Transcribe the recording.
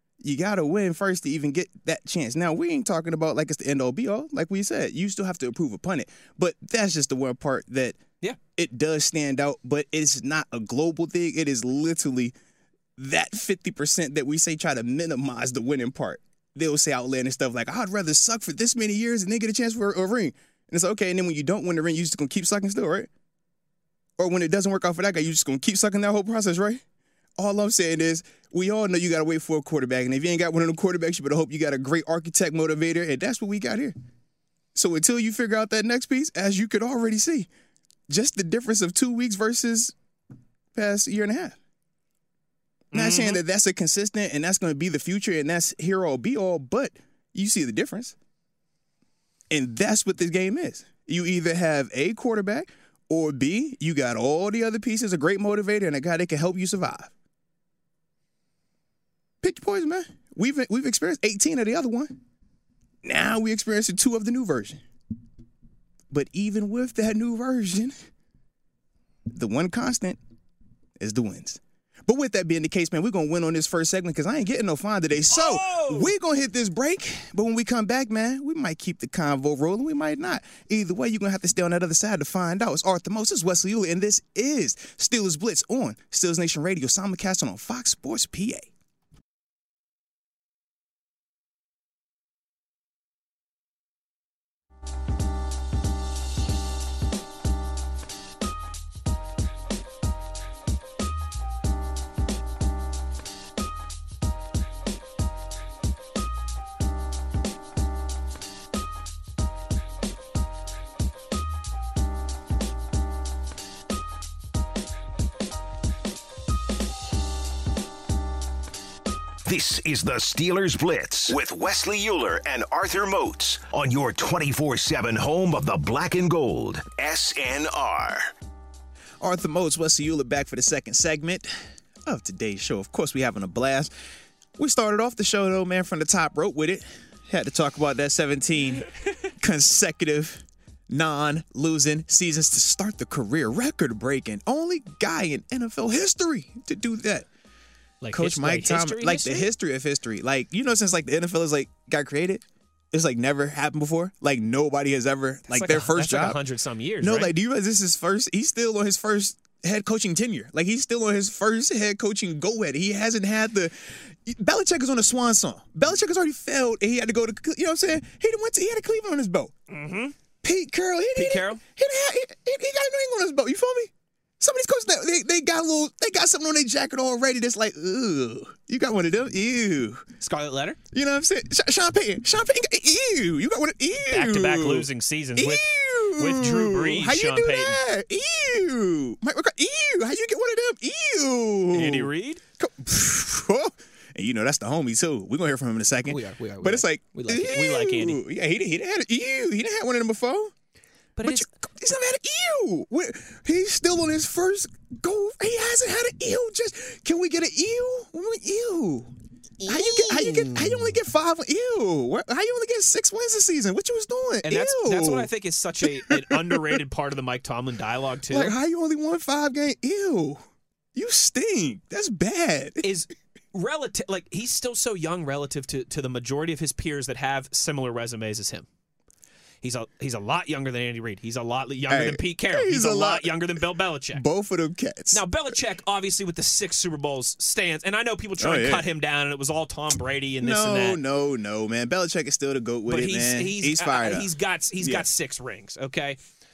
You gotta win first to even get that chance. Now we ain't talking about like it's the end all be all. Like we said, you still have to improve upon it. But that's just the one part that Yeah. it does stand out. But it's not a global thing. It is literally that fifty percent that we say try to minimize the winning part. They'll say outlandish stuff like, "I'd rather suck for this many years and then get a chance for a, a ring." And it's okay. And then when you don't win the ring, you just gonna keep sucking still, right? Or when it doesn't work out for that guy, you just gonna keep sucking that whole process, right? All I'm saying is, we all know you gotta wait for a quarterback, and if you ain't got one of them quarterbacks, you better hope you got a great architect motivator, and that's what we got here. So until you figure out that next piece, as you could already see, just the difference of two weeks versus past year and a half. Not mm-hmm. saying that that's a consistent and that's going to be the future and that's here all be all, but you see the difference. And that's what this game is. You either have a quarterback or B, you got all the other pieces, a great motivator, and a guy that can help you survive. Pick your poison, man. We've we've experienced 18 of the other one. Now we experiencing two of the new version. But even with that new version, the one constant is the wins. But with that being the case, man, we're gonna win on this first segment because I ain't getting no fine today. So Oh! we're gonna hit this break. But when we come back, man, we might keep the convo rolling. We might not. Either way, you're gonna have to stay on that other side to find out. It's Arthur Moats, Wesley Uhler, and this is Steelers Blitz on Steelers Nation Radio, simulcast on Fox Sports PA. This is the Steelers Blitz with Wesley Uhler and Arthur Moats on your 24 7 home of the black and gold. SNR. Arthur Moats, Wesley Uhler back for the second segment of today's show. Of course, we're having a blast. We started off the show though, man, from the top rope with it. Had to talk about that 17 consecutive non-losing seasons to start the career record breaking. Only guy in NFL history to do that. Like Coach his- Mike like history, like history? the history of history. Like, you know, since like the NFL is like got created, it's like never happened before. Like nobody has ever That's like, their a- first that's like job. a hundred some years. No, right? like, do you realize this is his first? He's still on his first head coaching tenure. Like, he's still on his first head coaching go ahead. He hasn't had the. Belichick is on a swan song. Belichick has already failed, and he had to go to. You know what I'm saying? He went to. He had a Cleveland on his boat. Mm-hmm. Pete Carroll. He, Pete he, Carroll? He, he, he, he got a New England on his boat. You feel me? Some of these coaches, they, they got a little, they got something on their jacket already that's like, ooh, you got one of them, ew. Scarlet Letter, You know what I'm saying? Sh- Sean Payton, Sean Payton, got- ew, you got one of, ew. back to back losing seasons Ew. with Drew Brees, How you Sean do Payton. that? Ew. Mike McCarthy, ew. How you get one of them? Ew. Andy Reid. And you know that's the homie too. We're gonna hear from him in a second. We are, we are, we but it's like We like it. We like Andy. Yeah, he he done had ew. He done had one of them before. But, But it is, you, he's never had an ew. What- He's still on his first go. He hasn't had an ew. Just can we get an ew? Ew. How you get? How you get? How you only get five? Ew. How you only get six wins this season? What you was doing? and that's ew. that's what I think is such a an underrated part of the Mike Tomlin dialogue too. Like how you only won five games? Ew. You stink. That's bad. is relative like he's still so young relative to, to the majority of his peers that have similar resumes as him. He's a he's a lot younger than Andy Reid. He's a lot younger Hey, than Pete Carroll. he's He's, a a, lot, lot- younger than Bill Belichick. Both of them cats. now Belichick, obviously, with the six Super Bowls stands, and I know people try Oh, and yeah. cut him down, and it was all Tom Brady and this no, and that. no, no, no, man. Belichick is still the goat with but it, he's man. he's fired uh, up. he's got he's Yeah. got six rings. Okay,